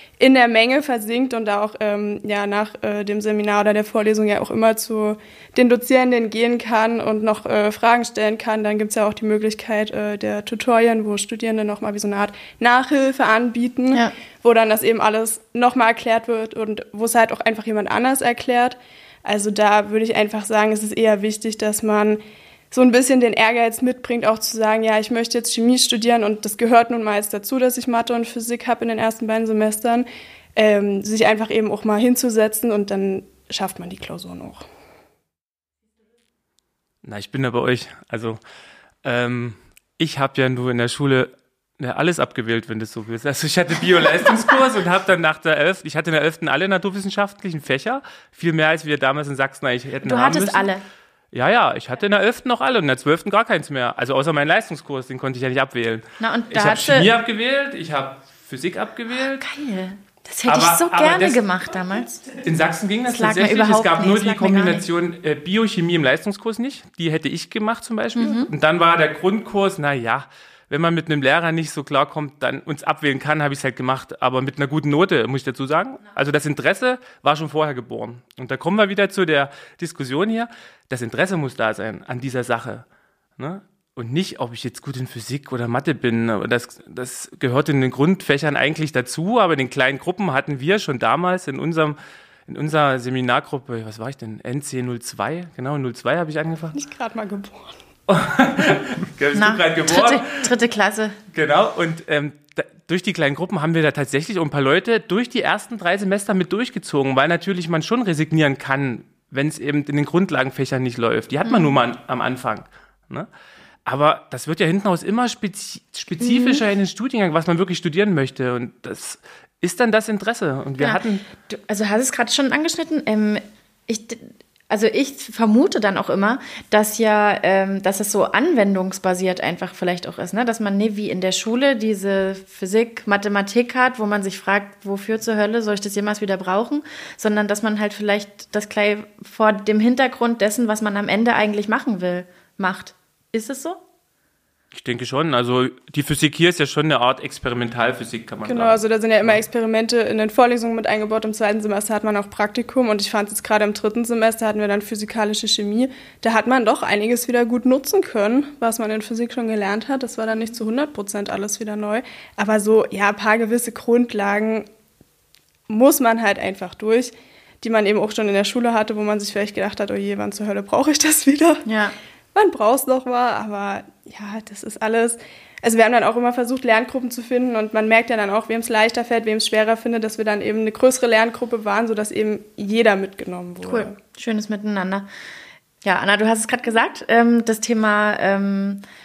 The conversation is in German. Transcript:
in der Menge versinkt und da auch ähm, ja, nach äh, dem Seminar oder der Vorlesung ja auch immer zu den Dozierenden gehen kann und noch äh, Fragen stellen kann. Dann gibt's ja auch die Möglichkeit äh, der Tutorien, wo Studierende nochmal wie so eine Art Nachhilfe anbieten, ja. wo dann das eben alles nochmal erklärt wird und wo es halt auch einfach jemand anders erklärt. Also da würde ich einfach sagen, es ist eher wichtig, dass man so ein bisschen den Ehrgeiz mitbringt, auch zu sagen, ja, ich möchte jetzt Chemie studieren und das gehört nun mal jetzt dazu, dass ich Mathe und Physik habe in den ersten beiden Semestern, ähm, sich einfach eben auch mal hinzusetzen und dann schafft man die Klausuren auch. Na, ich bin da bei euch. Also ähm, ich habe ja nur in der Schule ja, alles abgewählt, wenn du so willst. Also ich hatte Bio-Leistungskurs und habe dann nach der 11., ich hatte in der 11. alle naturwissenschaftlichen Fächer, viel mehr als wir damals in Sachsen eigentlich hätten Du haben hattest müssen. alle? Ja, ja, ich hatte in der 11. noch alle und in der 12. gar keins mehr. Also außer meinen Leistungskurs, den konnte ich ja nicht abwählen. Na, und ich habe Chemie abgewählt, ich habe Physik abgewählt. Geil. Das hätte aber, ich so gerne das, gemacht damals. In Sachsen ging das, das tatsächlich. Es gab nur die Kombination äh, Biochemie im Leistungskurs nicht. Die hätte ich gemacht zum Beispiel. Mhm. Und dann war der Grundkurs, na ja, wenn man mit einem Lehrer nicht so klarkommt, dann uns abwählen kann, habe ich es halt gemacht. Aber mit einer guten Note, muss ich dazu sagen. Also das Interesse war schon vorher geboren. Und da kommen wir wieder zu der Diskussion hier. Das Interesse muss da sein an dieser Sache. Ne? Und nicht, ob ich jetzt gut in Physik oder Mathe bin. Das, das gehört in den Grundfächern eigentlich dazu, aber in den kleinen Gruppen hatten wir schon damals in unserem in unserer Seminargruppe, was war ich denn? NC02, genau, 02 habe ich angefangen. Ich gerade mal geboren. Bist Na, geboren. Dritte, dritte, Klasse. Genau, und ähm, da, durch die kleinen Gruppen haben wir da tatsächlich ein paar Leute durch die ersten drei Semester mit durchgezogen, weil natürlich man schon resignieren kann, wenn es eben in den Grundlagenfächern nicht läuft. Die hat man mhm. nur mal am Anfang. Ne? Aber das wird ja hinten aus immer spezi spezifischer mhm. in den Studiengang, was man wirklich studieren möchte. Und das ist dann das Interesse. Und wir ja. hatten. Du, also hast es gerade schon angeschnitten. Ähm, ich also ich vermute dann auch immer, dass ja, ähm, dass es so anwendungsbasiert einfach vielleicht auch ist, ne? dass man nicht wie in der Schule diese Physik, Mathematik hat, wo man sich fragt, wofür zur Hölle soll ich das jemals wieder brauchen, sondern dass man halt vielleicht das gleich vor dem Hintergrund dessen, was man am Ende eigentlich machen will, macht. Ist es so? Ich denke schon. Also die Physik hier ist ja schon eine Art Experimentalphysik, kann man genau, sagen. Genau, also da sind ja immer Experimente in den Vorlesungen mit eingebaut. Im zweiten Semester hat man auch Praktikum und ich fand jetzt gerade im dritten Semester hatten wir dann physikalische Chemie. Da hat man doch einiges wieder gut nutzen können, was man in Physik schon gelernt hat. Das war dann nicht zu 100 Prozent alles wieder neu. Aber so, ja, ein paar gewisse Grundlagen muss man halt einfach durch. die man eben auch schon in der Schule hatte, wo man sich vielleicht gedacht hat, oh je, wann zur Hölle brauche ich das wieder? Ja. Man braucht es noch mal, aber ja, das ist alles. Also wir haben dann auch immer versucht, Lerngruppen zu finden und man merkt ja dann auch, wem es leichter fällt, wem es schwerer findet, dass wir dann eben eine größere Lerngruppe waren, sodass eben jeder mitgenommen wurde. Cool. Schönes Miteinander. Ja, Anna, du hast es gerade gesagt, ähm, das Thema ähm,